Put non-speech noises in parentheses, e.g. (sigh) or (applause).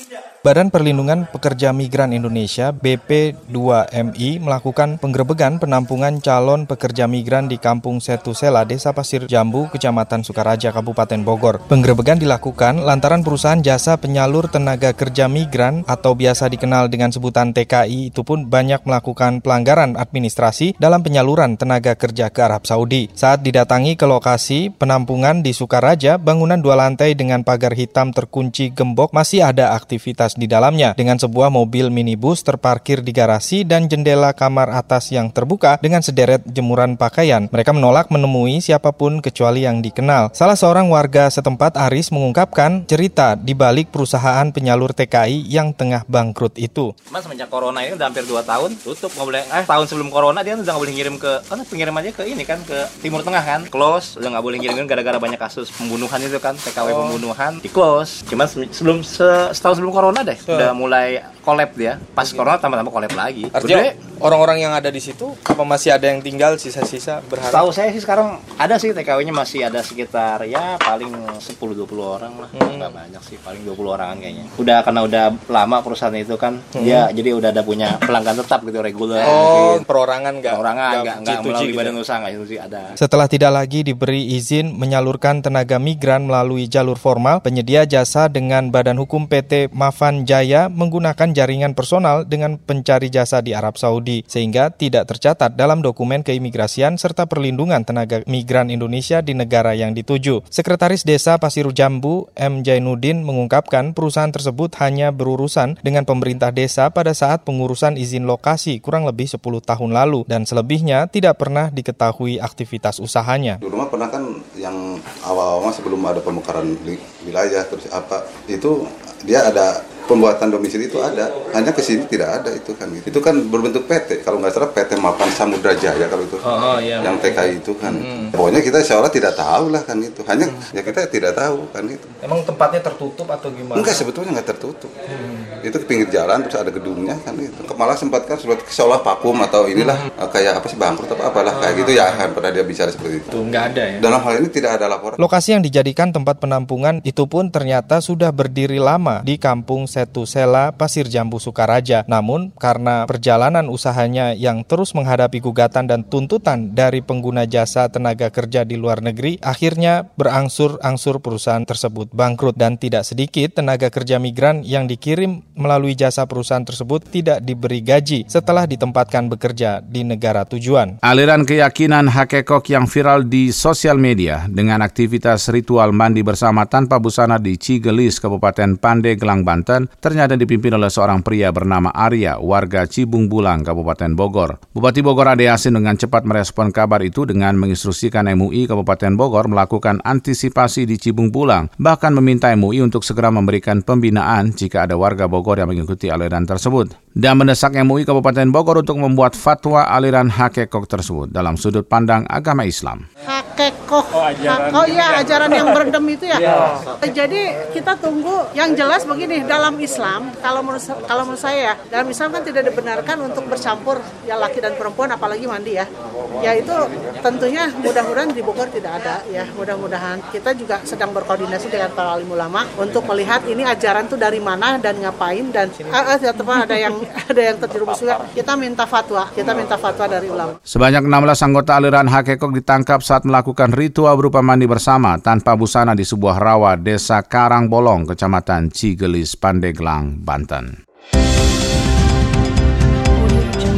Badan Perlindungan Pekerja Migran Indonesia BP2MI melakukan penggerebegan penampungan calon pekerja migran di Kampung Setusela, Desa Pasir Jambu, Kecamatan Sukaraja, Kabupaten Bogor. Penggerebegan dilakukan lantaran perusahaan jasa penyalur tenaga kerja migran atau biasa dikenal dengan sebutan TKI itu pun banyak melakukan pelanggaran administrasi dalam penyaluran tenaga kerja ke Arab Saudi. Saat didatangi ke lokasi penampungan di Sukaraja, bangunan dua lantai dengan pagar hitam terkunci gembok masih ada aktivitas di dalamnya dengan sebuah mobil minibus terparkir di garasi dan jendela kamar atas yang terbuka dengan sederet jemuran pakaian. Mereka menolak menemui siapa pun kecuali yang dikenal. Salah seorang warga setempat Aris mengungkapkan cerita di balik perusahaan penyalur TKI yang tengah bangkrut itu. Mas semenjak corona ini udah hampir 2 tahun tutup nggak boleh eh tahun sebelum corona dia udah nggak boleh ngirim ke kan pengirim aja ke ini kan ke Timur Tengah kan close udah nggak boleh ngirim gara-gara banyak kasus pembunuhan itu kan TKW oh. pembunuhan di close cuman sebelum se setahun sebelum corona deh so. udah mulai collab dia pas okay. corona tambah-tambah collab lagi artinya orang-orang yang ada di situ apa masih ada yang tinggal sisa-sisa berharap tahu saya sih sekarang ada sih TKW-nya masih ada sekitar ya paling 10-20 orang lah hmm. nggak banyak sih paling 20 orangan kayaknya udah karena udah lama perusahaan itu kan hmm. ya jadi udah ada punya pelanggan tetap gitu reguler oh gitu. perorangan nggak perorangan nggak nggak melalui gitu. badan usaha nggak itu sih ada setelah tidak lagi diberi izin menyalurkan tenaga migran melalui jalur formal penyedia jasa dengan badan hukum PT Mafan Jaya menggunakan jaringan personal dengan pencari jasa di Arab Saudi sehingga tidak tercatat dalam dokumen keimigrasian serta perlindungan tenaga migran Indonesia di negara yang dituju. Sekretaris Desa Pasir Jambu M. Jainuddin mengungkapkan perusahaan tersebut hanya berurusan dengan pemerintah desa pada saat pengurusan izin lokasi kurang lebih 10 tahun lalu dan selebihnya tidak pernah diketahui aktivitas usahanya. Dulu mah pernah kan yang awal-awal sebelum ada pemekaran wilayah terus apa itu dia ada pembuatan domisili itu ada. Hanya ke sini tidak ada itu kan. Gitu. itu kan berbentuk PT kalau nggak salah PT Mapan Samudra Jaya kalau itu. Oh, oh, iya, yang TKI itu kan. Hmm. pokoknya kita insya Allah tidak tahu lah kan itu. Hanya hmm. ya kita tidak tahu kan gitu emang tempatnya tertutup atau gimana? Enggak sebetulnya nggak tertutup. Hmm. itu ke pinggir jalan terus ada gedungnya kan itu. Malah sempat kan seperti seolah vakum atau inilah hmm. kayak apa sih bangkrut atau apalah kayak gitu ya kan pernah dia bicara seperti itu. Tuh, nggak ada ya? Dalam hal ini tidak ada laporan. Lokasi yang dijadikan tempat penampungan itu pun ternyata sudah berdiri lama di kampung Setu Sela, Pasir Jambu, Sukaraja. Namun, karena perjalanan usahanya yang terus menghadapi gugatan dan tuntutan dari pengguna jasa tenaga kerja di luar negeri, akhirnya berangsur-angsur perusahaan tersebut bangkrut dan tidak sedikit tenaga kerja migran yang dikirim melalui jasa perusahaan tersebut tidak diberi gaji setelah ditempatkan bekerja di negara tujuan. Aliran keyakinan hakekok yang viral di sosial media dengan aktivitas ritual mandi bersama tanpa busana di Cigelis, Kabupaten Pandeglang, Banten, ternyata dipimpin oleh seorang pria bernama Arya, warga Cibung Bulang, Kabupaten Bogor. Bupati Bogor Ade Yasin dengan cepat merespon kabar itu dengan menginstruksikan MUI Kabupaten Bogor melakukan antisipasi di Cibung Bulang, bahkan meminta MUI untuk segera memberikan pembinaan jika ada warga Bogor yang mengikuti aliran tersebut. Dan mendesak MUI Kabupaten Bogor untuk membuat fatwa aliran hakekok tersebut dalam sudut pandang agama Islam. Hakekok, oh, ajaran, oh iya ajaran yang (laughs) berdem itu ya. ya. Jadi kita tunggu yang jelas begini dalam Islam Islam, kalau menurut kalau menurut saya ya, dalam Islam kan tidak dibenarkan untuk bercampur ya laki dan perempuan apalagi mandi ya. Ya itu tentunya mudah-mudahan di Bogor tidak ada ya. Mudah-mudahan kita juga sedang berkoordinasi dengan para alim ulama untuk melihat ini ajaran tuh dari mana dan ngapain dan uh, uh, ada yang (laughs) ada yang terjerumus juga. Kita minta fatwa, kita minta fatwa dari ulama. Sebanyak 16 anggota aliran Hakekok ditangkap saat melakukan ritual berupa mandi bersama tanpa busana di sebuah rawa desa Karangbolong, Kecamatan Cigelis, Pandeglang. Malang, Banten.